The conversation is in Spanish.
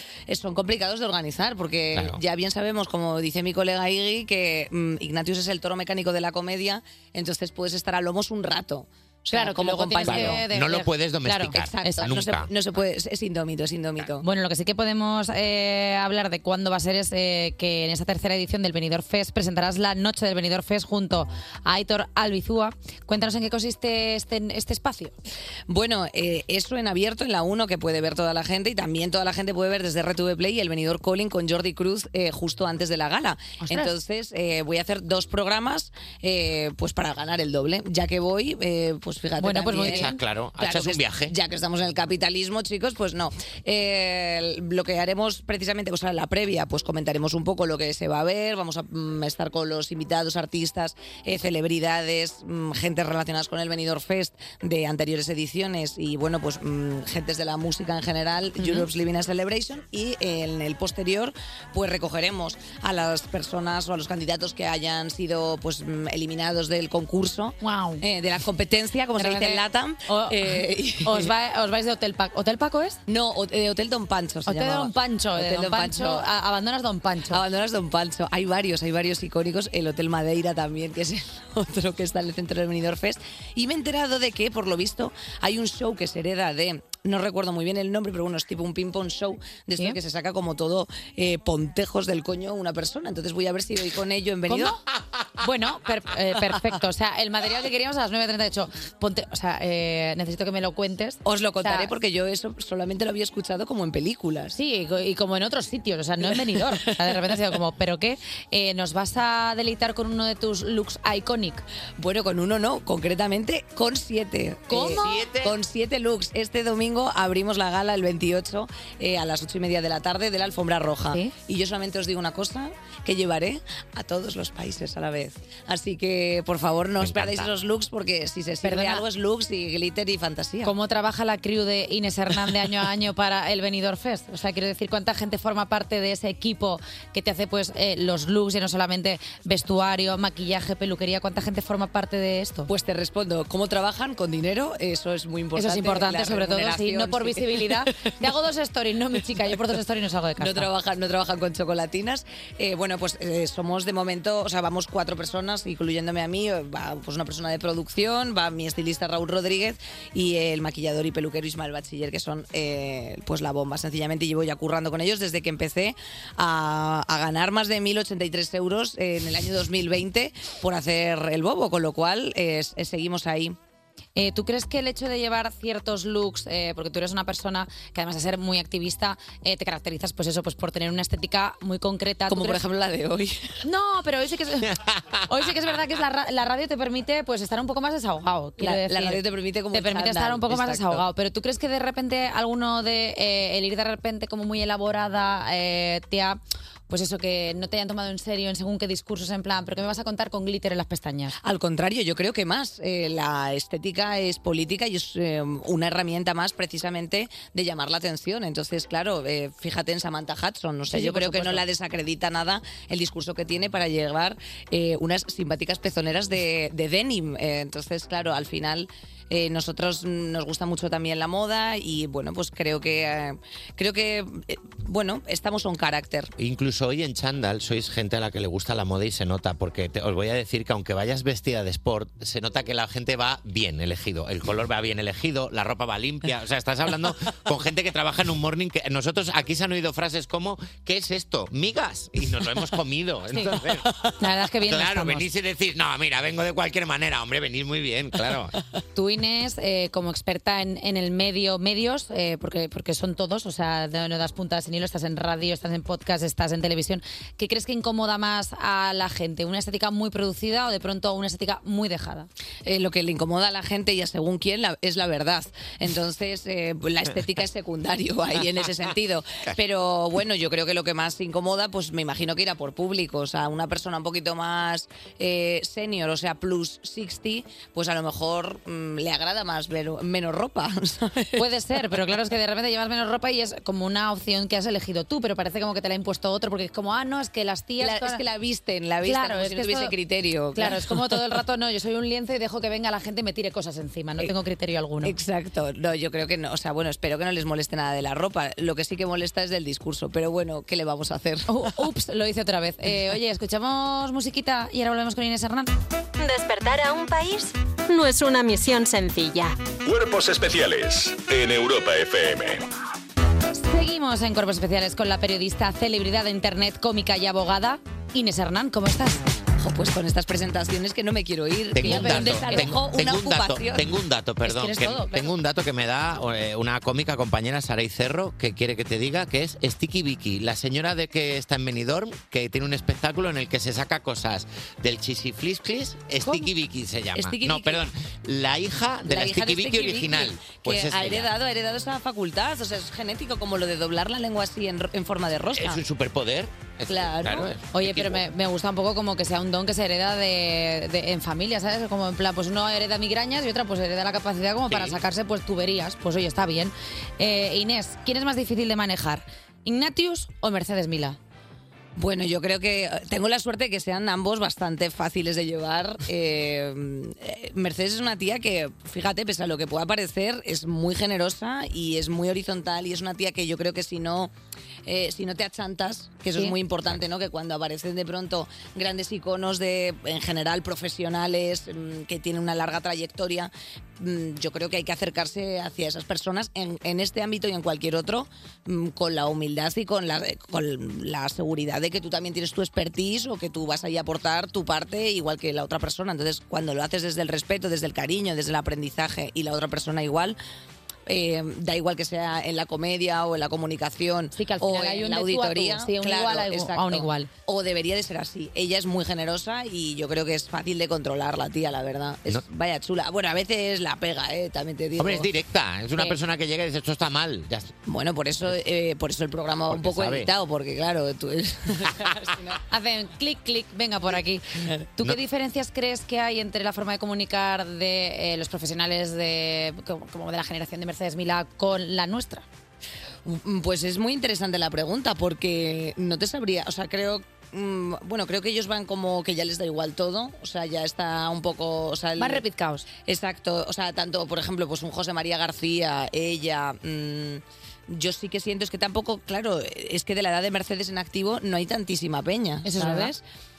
eh, son complicados de organizar, porque Claro. ya bien sabemos, como dice mi colega Iggy, que mm, Ignatius es el toro mecánico de la comedia, entonces puedes estar a lomos un rato. O sea, Claro, que luego como tienes compañero. que Claro, no lo deber- puedes Claro, domesticar, exacto, no se- nunca. no se puede, es- es indómito, es indómito. Bueno, lo que sí que podemos eh, hablar de cuándo va a ser es eh, que en esta tercera edición del Benidorm Fest presentarás la noche del Benidorm Fest junto a Aitor Albizúa. Cuéntanos en qué consiste este, este espacio. Bueno, eh, eso en abierto en la 1 que puede ver toda la gente y también toda la gente puede ver desde RTV Play el venidor Colin con Jordi Cruz eh, justo antes de la gala. Ostras. Entonces eh, voy a hacer dos programas eh, pues para ganar el doble. Ya que voy, eh, pues fíjate. Bueno, pues muy también- bien. Ah, claro, echas que un es- viaje. Ya que estamos en el capitalismo, chicos, pues no. Eh, lo que haremos precisamente, pues en la previa, pues comentaremos un poco lo que se va a ver. Vamos a mm, estar con los invitados, artistas, eh, celebridades, mm, gente relacionadas con el Benidorm Fest de anteriores ediciones y, bueno, pues mm, gentes de la música en general, Ujú. Europe's Living a Celebration. Y en el posterior, pues recogeremos a las personas o a los candidatos que hayan sido pues mm, eliminados del concurso, eh, de la competencia, como se dice en LATAM. O- eh, y- os, va- os vais de Hotel Paco. ¿Hotel Paco es? No, o- eh, Hotel Don Pancho se Hotel llamaba. Don Pancho. de Hotel Don Don Pancho. Pancho. a- Abandonas Don Pancho. Abandonas Don Pancho. Hay varios, hay varios icónicos. El Hotel Madeira también, que es el otro que está en el centro del Benidorm Fest. Y me he enterado de que, por lo visto, hay un show que se hereda de... No recuerdo muy bien el nombre, pero bueno, es tipo un ping-pong show de esto que se saca como todo eh, pontejos del coño una persona. Entonces voy a ver si voy con ello en Benidorm. Bueno, per- eh, perfecto. O sea, el material que queríamos a las 9.38. Ponte, o sea, eh, necesito que me lo cuentes. Os lo contaré O sea, porque yo eso solamente lo había escuchado como en películas. Sí, y co- y como en otros sitios, o sea, no en Benidorm. O sea, de repente ha sido como, ¿pero qué? Eh, ¿Nos vas a deleitar con uno de tus looks iconic? Bueno, con uno no, concretamente con siete. ¿Cómo? Eh, Con siete looks. Este domingo abrimos la gala el 28 eh, a las ocho y media de la tarde de la alfombra roja. Y yo solamente os digo una cosa, que llevaré a todos los países a la vez. Así que, por favor, no Me os perdáis encanta. esos looks porque si se sirve Perdona. algo es looks y glitter y fantasía. ¿Cómo trabaja la crew de Inés Hernández año a año para el Benidorm Fest? O sea, quiero decir, ¿cuánta gente forma parte de ese equipo que te hace pues eh, los looks y no solamente vestuario, maquillaje, peluquería? ¿Cuánta gente forma parte de esto? Pues te respondo, ¿cómo trabajan con dinero? Eso es muy importante. Eso es importante, La sobre todo, sí, remuneración, no por sí. visibilidad. Te hago dos stories, no, mi chica, yo por dos stories no salgo de casa. No trabajan, no trabajan con chocolatinas. Eh, bueno, pues eh, somos de momento, o sea, vamos cuatro personas, incluyéndome a mí, eh, va pues una persona de producción, va mi estilista Raúl Rodríguez y el maquillador y peluquero Ismael Bachiller, que son eh, pues la bomba. Sencillamente llevo ya currando con ellos desde que empecé a, a ganar más de 1.083 euros en el año 2020 por hacer el bobo, con lo cual eh, s- eh, seguimos ahí. Eh, ¿Tú crees que el hecho de llevar ciertos looks, eh, porque tú eres una persona que además de ser muy activista, eh, te caracterizas pues eso, pues por tener una estética muy concreta? ¿Tú Como por crees- ejemplo la de hoy. No, pero hoy sí que es, hoy sí que es verdad que es la, ra- la radio te permite pues estar un poco más desahogado. quiero La- la decir. radio te permite como Te el permite chándal, estar un poco más exacto. desahogado. Pero ¿tú crees que de repente alguno de eh, el ir de repente como muy elaborada eh, te ha... Pues eso, que no te hayan tomado en serio en según qué discursos, en plan, pero que me vas a contar con glitter en las pestañas. Al contrario, yo creo que más. Eh, la estética es política y es eh, una herramienta más precisamente de llamar la atención. Entonces, claro, eh, fíjate en Samantha Hudson. No sé, Sí, sí, yo por creo que no supuesto. la desacredita nada el discurso que tiene para llevar eh, unas simpáticas pezoneras de, de denim. Eh, entonces, claro, al final... eh, nosotros mm, nos gusta mucho también la moda y bueno, pues creo que eh, creo que eh, bueno, estamos un carácter. Incluso hoy en Chandal sois gente a la que le gusta la moda y se nota, porque te- os voy a decir que aunque vayas vestida de sport, se nota que la gente va bien elegido. El color va bien elegido, la ropa va limpia. O sea, estás hablando con gente que trabaja en un morning que nosotros aquí se han oído frases como ¿qué es esto? ¿Migas? Y nos lo hemos comido. Entonces, La verdad es que bien no claro, estamos. venís y decís, no, mira, vengo de cualquier manera. Hombre, venís muy bien, claro. Tú, Inés, eh, como experta en, en el medio, medios, eh, porque, porque son todos, o sea, no, no das puntas sin hilo, estás en radio, estás en podcast, estás en televisión. ¿Qué crees que incomoda más a la gente? ¿Una estética muy producida o de pronto una estética muy dejada? eh, lo que le incomoda a la gente y a según quién la- es la verdad. Entonces, eh, la estética es secundario ahí en ese sentido. Pero bueno, yo creo que lo que más incomoda, pues me imagino que irá por público. O sea, una persona un poquito más eh, senior, o sea, plus 60, pues a lo mejor mm, le me agrada más ver menos ropa. ¿sabes? Puede ser, pero claro es que de repente llevas menos ropa y es como una opción que has elegido tú, pero parece como que te la ha impuesto otro, porque es como, ah, no, es que las tías... La- todas- es que la visten, la visten como si no es tuviese criterio, Claro. claro. es como todo el rato, no, yo soy un lienzo y dejo que venga la gente y me tire cosas encima, no tengo criterio alguno. Exacto, no, yo creo que no, o sea, bueno, espero que no les moleste nada de la ropa, lo que sí que molesta es del discurso, pero bueno, ¿qué le vamos a hacer? ups, lo hice otra vez. Eh, oye, escuchamos musiquita y ahora volvemos con Inés Hernán. Despertar a un país no es una misión sencilla. Cuerpos especiales en Europa FM. Seguimos en Cuerpos Especiales con la periodista, celebridad de internet, cómica y abogada, Inés Hernán, ¿cómo estás? Ojo, pues con estas presentaciones que no me quiero ir, que Tengo ya un, veo un dato, tengo, desalojo, una tengo un dato, ocupación. tengo un dato, perdón. eres que- todo, claro. Tengo un dato que me da eh, una cómica compañera, Saray Cerro, que quiere que te diga que es Sticky Vicky, la señora de que está en Benidorm, que tiene un espectáculo en el que se saca cosas del chisiflisclis. Sticky Vicky se llama. Sticky no, Vicky. perdón, la hija de la, hija Sticky Vicky original. Pues que es ha ella. heredado, ha heredado esa facultad, o sea, es genético, como lo de doblar la lengua así en, ro- en forma de rosca. Es un superpoder. Es- Claro. es- Oye, pero me, me gusta un poco como que sea un don que se hereda de, de- en familia, ¿sabes? Como en plan, pues uno hereda migrañas y otra pues hereda la capacidad como para sacarse pues tuberías. Pues oye, está bien. Eh, Inés, ¿quién es más difícil de manejar? ¿Ignatius o Mercedes Mila? Bueno, yo creo que eh, tengo la suerte de que sean ambos bastante fáciles de llevar. Eh, eh, Mercedes es una tía que, fíjate, pese a lo que pueda parecer, es muy generosa y es muy horizontal y es una tía que yo creo que si no, eh, si no te achantas, que eso Sí. es muy importante, ¿no? Que cuando aparecen de pronto grandes iconos de, en general, profesionales mm, que tienen una larga trayectoria, mm, yo creo que hay que acercarse hacia esas personas en, en este ámbito y en cualquier otro mm, con la humildad y con la, con la seguridad de que tú también tienes tu expertise o que tú vas ahí a aportar tu parte igual que la otra persona. Entonces, cuando lo haces desde el respeto, desde el cariño, desde el aprendizaje y la otra persona igual, eh, da igual que sea en la comedia o en la comunicación o final en hay un la de tú a tú, auditoría, sí, un igual a un- exacto. a un igual. O debería de ser así. Ella es muy generosa y yo creo que es fácil de controlar la tía, la verdad. Es, No. Vaya chula. Bueno, a veces la pega, eh, también te digo. Hombre, es directa. Es una Sí. persona que llega y dice, esto está mal. Ya está. Bueno, por eso, eh, por eso el programa va un Pues Porque poco sabe. editado, porque claro, tú Hacen clic, clic, venga por aquí. ¿Tú No. qué diferencias crees que hay entre la forma de comunicar de eh, los profesionales de, como, como de la generación de Mercedes Mila con la nuestra? Mm, Pues es muy interesante la pregunta porque no te sabría, o sea, creo mm, bueno, creo que ellos van como que ya les da igual todo, o sea, ya está un poco, o sea, Más repeat caos. Exacto, o sea, tanto, por ejemplo, pues un José María García, ella, mm, yo sí que siento es que tampoco, claro, es que de la edad de Mercedes en activo no hay tantísima peña, Eso es ¿sabes?